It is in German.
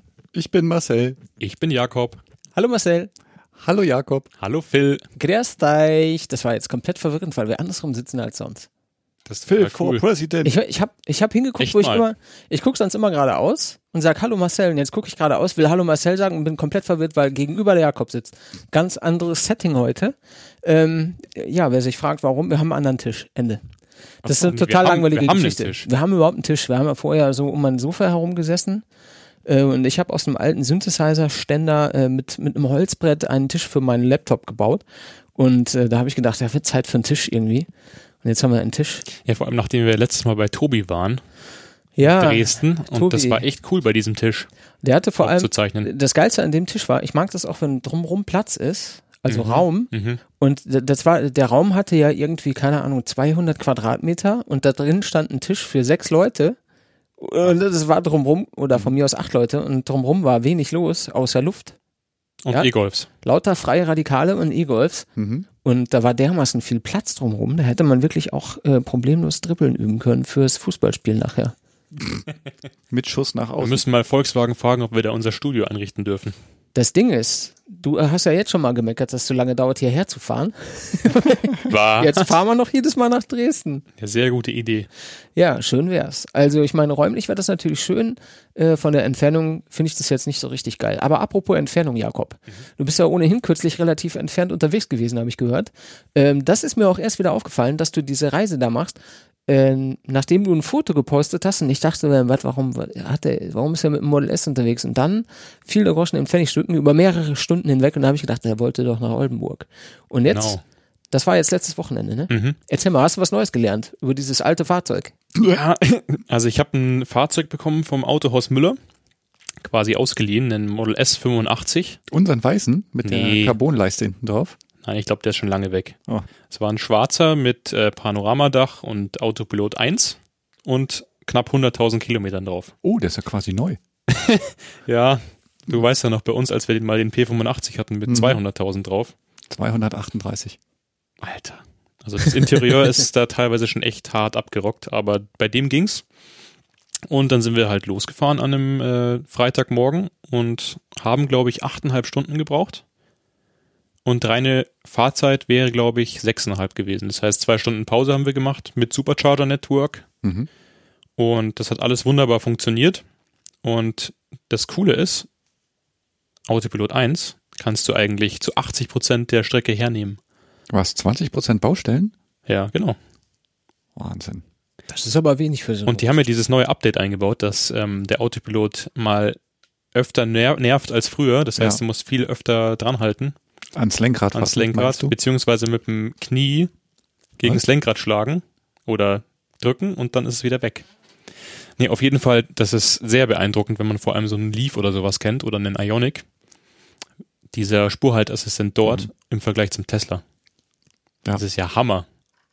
Ich bin Marcel. Ich bin Jakob. Hallo Marcel. Hallo Jakob. Hallo Phil. Grüß dich. Das war jetzt komplett verwirrend, weil wir andersrum sitzen als sonst. Das ist Phil total cool. President. Ich, ich habe ich hab hingeguckt, Echt wo ich mal. immer, ich gucke sonst immer geradeaus und sag Hallo Marcel und jetzt gucke ich geradeaus, will Hallo Marcel sagen und bin komplett verwirrt, weil gegenüber der Jakob sitzt. Ganz anderes Setting heute. Ähm, ja, wer sich fragt, warum, wir haben einen anderen Tisch. Ende. Das ist eine total haben- langweilige wir haben einen Geschichte. Wir haben überhaupt einen Tisch. Wir haben ja vorher so um ein Sofa herumgesessen. Äh, und ich habe aus einem alten Synthesizer-Ständer äh, mit, mit einem Holzbrett einen Tisch für meinen Laptop gebaut. Und äh, da habe ich gedacht, ja, wird Zeit für einen Tisch irgendwie. Und jetzt haben wir einen Tisch. Ja, vor allem nachdem wir letztes Mal bei Tobi waren, Ja, Dresden, und Tobi. das war echt cool bei diesem Tisch der hatte vor allem, das Geilste an dem Tisch war, ich mag das auch, wenn drumrum Platz ist, also Mhm. Raum. Mhm. Und das war, der Raum hatte ja irgendwie, keine Ahnung, 200 Quadratmeter und da drin stand ein Tisch für sechs Leute. Und das war drumrum, oder von mir aus acht Leute, und drumrum war wenig los, außer Luft. Und Ja. E-Golfs. Lauter freie Radikale und E-Golfs. Mhm. Und da war dermaßen viel Platz drumrum, da hätte man wirklich auch äh, problemlos Dribbeln üben können fürs Fußballspiel nachher. Mit Schuss nach Wir außen. müssen mal Volkswagen fragen, ob wir da unser Studio einrichten dürfen. Das Ding ist, du hast ja jetzt schon mal gemeckert, dass es so lange dauert, hierher zu fahren. War Jetzt fahren wir noch jedes Mal nach Dresden. eine sehr gute Idee. Ja, schön wär's. Also ich meine, räumlich wäre das natürlich schön. Äh, von der Entfernung finde ich das jetzt nicht so richtig geil. Aber apropos Entfernung, Jakob. Du bist ja ohnehin kürzlich relativ entfernt unterwegs gewesen, habe ich gehört. Ähm, das ist mir auch erst wieder aufgefallen, dass du diese Reise da machst. Ähm, nachdem du ein Foto gepostet hast und ich dachte, was, warum, hat der, warum ist er mit dem Model S unterwegs? Und dann fiel der Groschen im Pfennigstücken über mehrere Stunden hinweg und da habe ich gedacht, er wollte doch nach Oldenburg. Und jetzt, Genau. das war jetzt letztes Wochenende, ne? Mhm. Erzähl mal, hast du was Neues gelernt über dieses alte Fahrzeug? Ja, also ich habe ein Fahrzeug bekommen vom Autohaus Müller, quasi ausgeliehen, einen Model S 85. Unseren weißen mit Nee. der Carbonleiste hinten drauf. Nein, ich glaube, der ist schon lange weg. Oh. Es war ein schwarzer mit äh, Panoramadach und Autopilot 1 und knapp 100.000 Kilometern drauf. Oh, der ist ja quasi neu. Ja, du weißt ja noch bei uns, als wir den mal den P85 hatten mit Mhm. 200.000 drauf. 238. Alter. Also das Interieur ist da teilweise schon echt hart abgerockt, aber bei dem ging's. Und dann sind wir halt losgefahren an einem äh, Freitagmorgen und haben, glaube ich, achteinhalb Stunden gebraucht. Und reine Fahrzeit wäre, glaube ich, sechseinhalb gewesen. Das heißt, zwei Stunden Pause haben wir gemacht mit Supercharger Network. Mhm. Und das hat alles wunderbar funktioniert. Und das Coole ist, Autopilot 1 kannst du eigentlich zu 80 Prozent der Strecke hernehmen. Was, 20% Baustellen? Ja, genau. Wahnsinn. Das ist aber wenig für so. Und die haben ja dieses neue Update eingebaut, dass ähm, der Autopilot mal öfter ner nervt als früher. Das heißt, Ja. du musst viel öfter dranhalten Ans Lenkrad. ans Lenkrad, beziehungsweise mit dem Knie gegen Was? das Lenkrad schlagen oder drücken und dann ist es wieder weg. Nee, auf jeden Fall, das ist sehr beeindruckend, wenn man vor allem so einen Leaf oder sowas kennt oder einen Ionic. Dieser Spurhaltassistent dort Mhm. im Vergleich zum Tesla. Ja. Das ist ja Hammer.